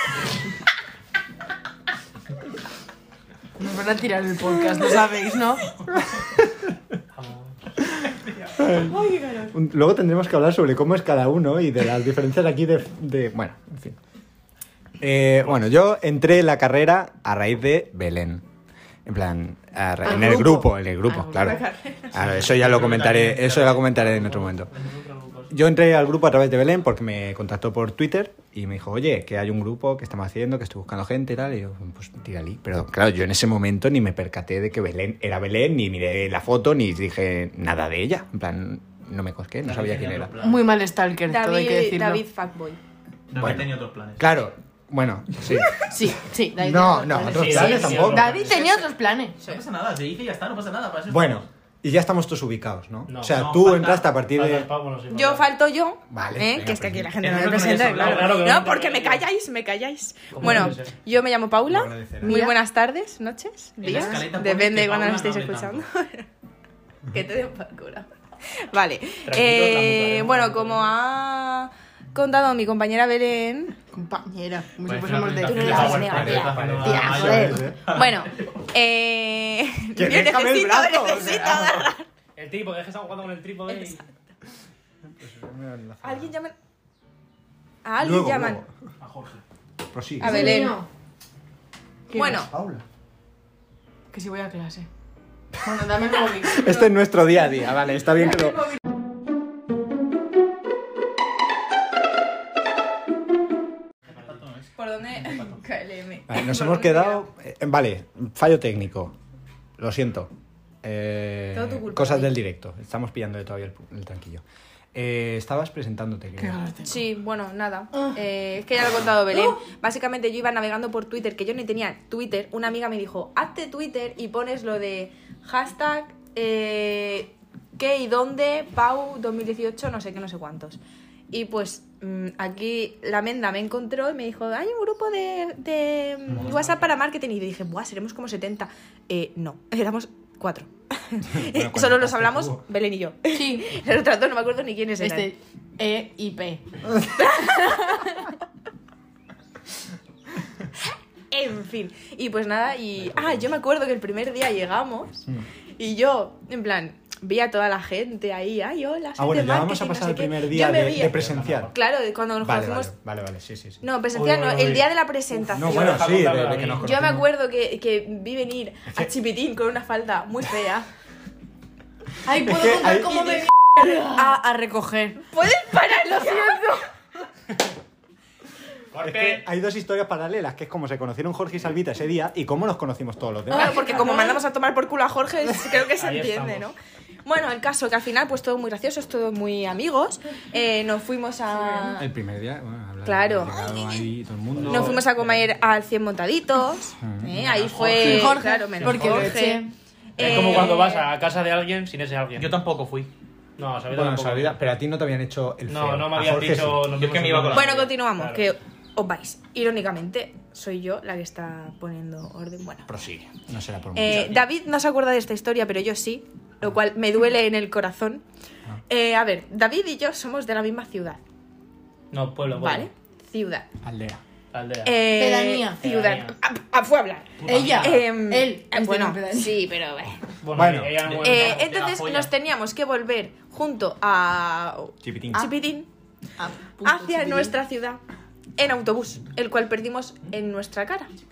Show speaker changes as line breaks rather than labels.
Nos van a tirar el podcast, lo sabéis, ¿no?
un- Luego tendremos que hablar sobre cómo es cada uno y de las diferencias aquí de. de- bueno, en fin. Eh, bueno, yo entré en la carrera a raíz de Belén. En plan, a ra-
Al
en el
grupo.
grupo, en el grupo,
Al
claro. Ahora, eso ya lo comentaré, eso ya lo comentaré en otro momento. Yo entré al grupo a través de Belén porque me contactó por Twitter y me dijo, oye, que hay un grupo que estamos haciendo, que estoy buscando gente y tal. Y yo, pues tírale. Pero claro, yo en ese momento ni me percaté de que Belén era Belén, ni miré la foto, ni dije nada de ella. En plan, no me cosqué, no sabía quién era.
Muy mal stalker, todo hay que
David,
decirlo.
David Fatboy.
David
Bueno.
tenía otros planes.
Claro, bueno, sí.
Sí, sí, David.
No,
tenía
no,
otros
otros
Sí,
planes.
planes
sí, sí,
tampoco.
otros.
David tenía otros planes.
No pasa nada, se dije y ya está, no pasa nada. para eso-
Bueno, y ya estamos todos ubicados, ¿no?
No,
o sea,
no,
tú
falta-
entraste a partir
Falta
de...
el pavo, no sé,
Yo
falta-
falto yo.
Vale,
¿eh?
venga,
que es que
pues,
aquí la gente
eso
no
es
me
lo que me
presenta,
habéis hablado,
claro.
claro que no.
no, porque me calláis, me calláis.
¿Cómo
Bueno,
puede ser?
yo me llamo
Lo
Paula.
agradecerás.
Muy buenas tardes, noches,
la
días.
escaleta pone
Depende
que
de cuándo
Paula
nos estéis
no hable
escuchando. que te den por culo. Vale.
Tranquilos,
Eh,
la mutaremos,
bueno,
la mutaremos.
como ha contado a mi compañera Belén.
Compañera, como si
Parece
fuésemos
una
de-
Tú Pues no
presentación
eras
de
negra,
PowerPoint, parece
tía.
Tía,
una
joder.
mayor.
Bueno, eh.
Que déjame el brazo, o sea.
agarrar.
El trípode, es que estamos jugando con el trípode. y-
Alguien llama. A alguien
Luego,
llaman.
luego.
A Jorge.
Prosigue.
A
Sí,
Belén.
no. ¿Qué
Bueno,
Paula.
Que si voy a clase. Bueno, dame el móvil.
Este es nuestro día a día, vale, está bien que lo...
¿por dónde? KLM.
Vale, nos
¿Por
hemos
dónde
quedado... eh, vale, fallo técnico. Lo siento. Eh,
Todo tu culpa,
cosas
David.
del directo. Estamos pillándole todavía el, pu- el tranquillo. Eh, estabas presentándote,
Qué
creo.
ganas tengo.
Sí, bueno, nada. Eh, es que ya lo he contado Belén. Básicamente yo iba navegando por Twitter, que yo ni tenía Twitter. Una amiga me dijo, hazte Twitter y pones lo de hashtag eh, qué y dónde, Pau 2018, no sé qué, no sé cuántos. Y pues mm, aquí la menda me encontró y me dijo, hay un grupo de, de, mm, WhatsApp para marketing. Y dije, buah, seremos como 70. Eh, no, éramos cuatro.
cuando
Solo los
entraste
hablamos
tú.
Belén y yo.
Sí.
Los otros dos no me acuerdo ni quiénes eran.
Este, E y P.
En fin. Y pues nada, y. Ah, yo me acuerdo Mm. que el primer día llegamos y yo, en plan, vi a toda la gente ahí. Ay, hola, soy
Ah, bueno,
de
ya vamos
marketing,
a pasar
no sé
al
qué".
primer
Yo
día
me
de,
vi-
de presencial.
Claro, cuando nos
Vale,
conocimos.
vale, vale, vale, sí, sí, sí.
No, presencial
Uy,
no,
uy, uy.
el día de la presentación.
No, bueno,
Deja
sí, de,
contarlo
de que
a mí.
nos
yo me
conocimos.
acuerdo que, que vi venir a Chipitín con una falda muy fea.
Ay, puedo
que
contar
ahí-
cómo me vi a, a recoger.
¿Puedes parar? Lo siento.
Es que hay dos historias paralelas, que es cómo se conocieron Jorge y Salvita ese día y cómo nos conocimos todos los demás.
Bueno, porque como mandamos a tomar por culo a Jorge, creo que se
Ahí
entiende, ¿no?
estamos.
Bueno, el caso que al final, pues todo muy gracioso, todo muy amigos. Eh, nos fuimos a.
El primer día, bueno, hablar-
Ah. Claro.
llegado ahí todo el mundo.
Nos fuimos a comer al 100 montaditos. ¿eh? Ahí
Sí,
fue.
Jorge,
claro, menos
porque
Jorge.
leche.
Es
Eh,
como cuando vas a casa de alguien sin ese alguien.
Yo tampoco fui.
No, sabes
Bueno, Salvita, pero a ti no te habían hecho el
No,
feo.
no me
A
habías
Jorge
dicho.
sí.
nos
Yo es que
vemos
me
en
iba con
una
la
playa.
Bueno, continuamos,
Claro.
que os vais. Irónicamente, soy yo la que está poniendo orden. Bueno.
Prosigue, no será por mucho.
Eh, David no se acuerda de esta historia, pero yo sí, lo cual me duele en el corazón. Eh, a ver, David y yo somos de la misma ciudad,
No, pueblo, pueblo.
¿vale? Ciudad.
Aldea.
La aldea.
Eh,
Pedanía.
Ciudad.
Pedanía.
A, a- fue a hablar.
Puta
Ella,
mierda.
Em,
él.
eh,
es de
bueno,
mi pedanía.
sí, pero. eh.
Bueno,
Bueno.
ella
Eh,
no
Eh,
de la
entonces
joya.
nos teníamos que volver junto a
Chipitín.
Chipitín
Ah, punto,
hacia
chiquitín.
nuestra ciudad en autobús, el cual perdimos en nuestra cara.